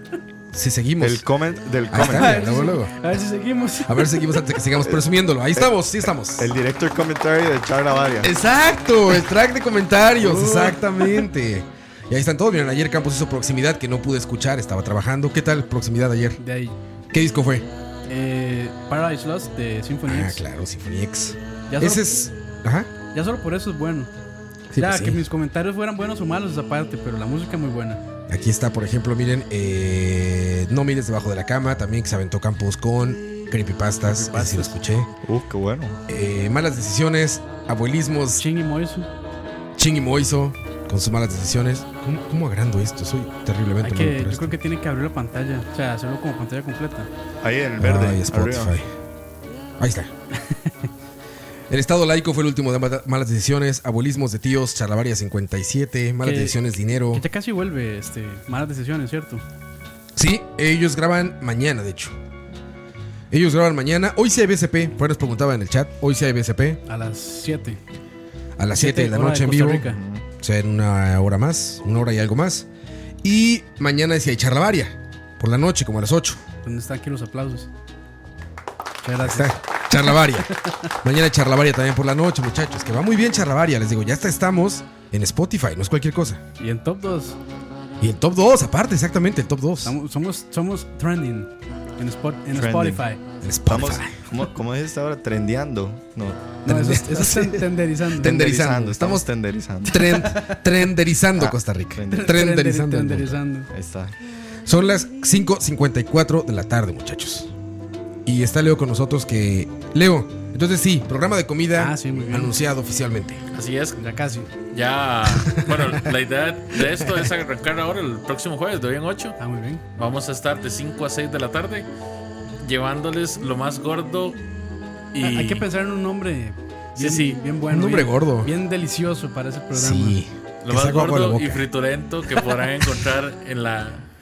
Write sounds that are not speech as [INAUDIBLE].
si seguimos. El comment del Ahí comment. está, [LAUGHS] luego, luego. A ver si seguimos. A ver, seguimos antes de que sigamos presumiéndolo. Ahí estamos, sí estamos. El director commentary de Charla Varia. Eh. Exacto, el track de comentarios, exactamente. Y ahí están todos. Miren, ayer Campos hizo proximidad que no pude escuchar, estaba trabajando. ¿Qué tal proximidad ayer? De ahí. ¿Qué disco fue? Eh, Paradise Lost de Symphony Ah, X. claro, Symphony X. Ya solo- Ese es. Ajá. Ya solo por eso es bueno. Sí, ya, pues sí. que mis comentarios fueran buenos o malos, aparte, pero la música muy buena. Aquí está, por ejemplo, miren, eh, No mires debajo de la cama, también que se aventó Campos con Creepypastas, ese sí lo escuché. Uf, Uh, qué bueno. Eh, malas decisiones, abuelismos, Ching y Moiso. Ching y Moiso con sus malas decisiones. ¿Cómo, cómo agrando esto? Soy terriblemente Hay malo que, para yo esto. creo que tiene que abrir la pantalla. O sea, hacerlo como pantalla completa. Ahí en el verde. Ay, Spotify. arriba. Ahí [LAUGHS] está. El Estado laico fue el último de ma- malas decisiones, abuelismos de tíos, charlavaria 57, malas Que- decisiones, dinero. Que ya casi vuelve este, malas decisiones, ¿cierto? Sí, ellos graban mañana, de hecho. Ellos graban mañana. Hoy sí hay BCP. Por ahí nos preguntaba en el chat. Hoy sí hay BCP. A las 7. A las 7 de la hora noche en Costa vivo. Rica. O sea, en una hora más. Una hora y algo más. Y mañana sí hay charlavaria. Por la noche, como a las 8. ¿Dónde están aquí los aplausos? Muchas gracias. Está. Charlavaria. mañana hay charlavaria también por la noche, muchachos. Que va muy bien charlavaria. Les digo, ya hasta estamos en Spotify. No es cualquier cosa. Y en top 2, Y el top 2, aparte, exactamente. El top 2. somos, somos trending en, Spot- en Trending. Spotify. En Estamos, Spotify. ¿cómo, ¿Cómo dijiste ahora? Trendeando. No. No, eso, es- eso [LAUGHS] es ten- tenderizando. Tender- Tenderizando. Estamos Estamos- tenderizando. Trend- trenderizando Ah, Costa Rica. trender- Trenderizando. el mundo. Tenderizando. Ahí está. Son las 5.54 de la tarde, muchachos. Y está Leo con nosotros que... Leo, entonces sí, programa de comida Ah, sí, muy bien. anunciado oficialmente. Así es, Ya casi. ya. Bueno, la idea de esto es arrancar ahora el próximo jueves, de hoy en 8. Ah, muy bien. Vamos a estar de 5 a 6 de la tarde llevándoles lo más gordo Y- Ah, Hay que pensar en un nombre bien, Sí, sí. bien bueno. Un nombre bien- gordo. Bien delicioso para ese programa. Sí. Lo que más saco agua de la gordo y boca. friturento que podrán encontrar en la,